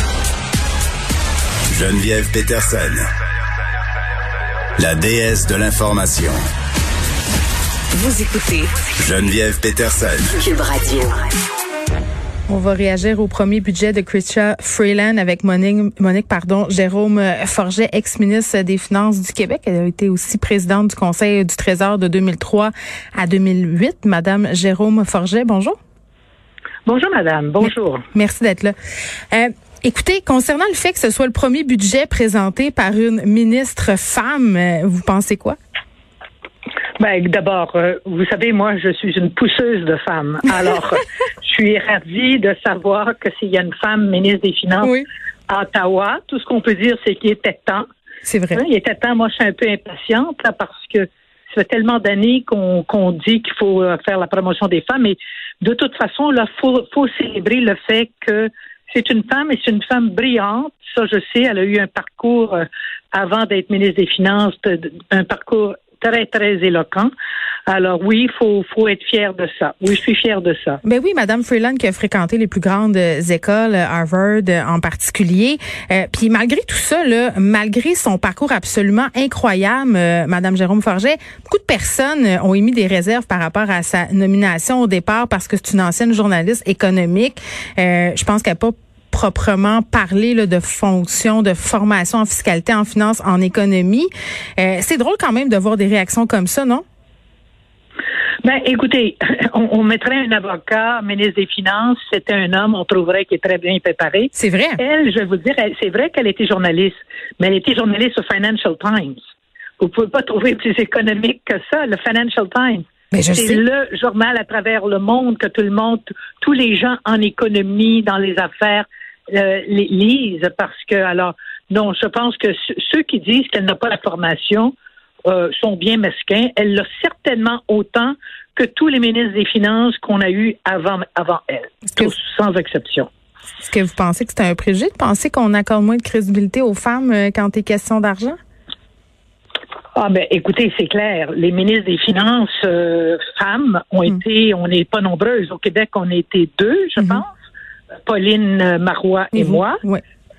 Geneviève Peterson, la déesse de l'information. Vous écoutez Geneviève Peterson. Cube Radio. On va réagir au premier budget de Chrystia Freeland avec Monique, Monique pardon, Jérôme Forget, ex-ministre des Finances du Québec. Elle a été aussi présidente du Conseil du Trésor de 2003 à 2008. Madame Jérôme Forget, bonjour. Bonjour, madame. Bonjour. Merci d'être là. Euh, écoutez, concernant le fait que ce soit le premier budget présenté par une ministre femme, euh, vous pensez quoi? Ben, d'abord, euh, vous savez, moi, je suis une pousseuse de femmes. Alors, je suis ravie de savoir que s'il y a une femme ministre des Finances à Ottawa, tout ce qu'on peut dire, c'est qu'il était temps. C'est vrai. Hein, il était temps. Moi, je suis un peu impatiente parce que ça fait tellement d'années qu'on dit qu'il faut faire la promotion des femmes. Et de toute façon, là, faut, faut célébrer le fait que c'est une femme et c'est une femme brillante. Ça, je sais, elle a eu un parcours euh, avant d'être ministre des Finances, un parcours très, très éloquent. Alors oui, il faut, faut être fier de ça. Oui, je suis fière de ça. Ben oui, Madame Freeland qui a fréquenté les plus grandes euh, écoles, euh, Harvard euh, en particulier. puis malgré tout ça, là, malgré son parcours absolument incroyable, Madame Jérôme Forget, beaucoup de personnes ont émis des réserves par rapport à sa nomination au départ parce que c'est une ancienne journaliste économique. je pense qu'elle n'a pas proprement parler là, de fonction de formation en fiscalité, en finance, en économie. Euh, c'est drôle quand même de voir des réactions comme ça, non? Ben, écoutez, on, mettrait un avocat, ministre des Finances, c'était un homme, on trouverait qu'il est très bien préparé. C'est vrai. Elle, je vais vous dire, c'est vrai qu'elle était journaliste, mais elle était journaliste au Financial Times. Vous pouvez pas trouver plus économique que ça, le Financial Times. C'est le journal à travers le monde que tout le monde, tous les gens en économie, dans les affaires, euh, lisent parce que, alors, non, je pense que ceux qui disent qu'elle n'a pas la formation euh, sont bien mesquins. Elle l'a certainement autant que tous les ministres des Finances qu'on a eu avant, avant elle, tous, sans exception. Est-ce que vous pensez que c'est un préjugé de penser qu'on accorde moins de crédibilité aux femmes euh, quand il est question d'argent? Ah ben écoutez, c'est clair. Les ministres des Finances femmes ont hmm. été, on n'est pas nombreuses. Au Québec, on a été deux, je hmm. pense. Pauline Marois et, moi.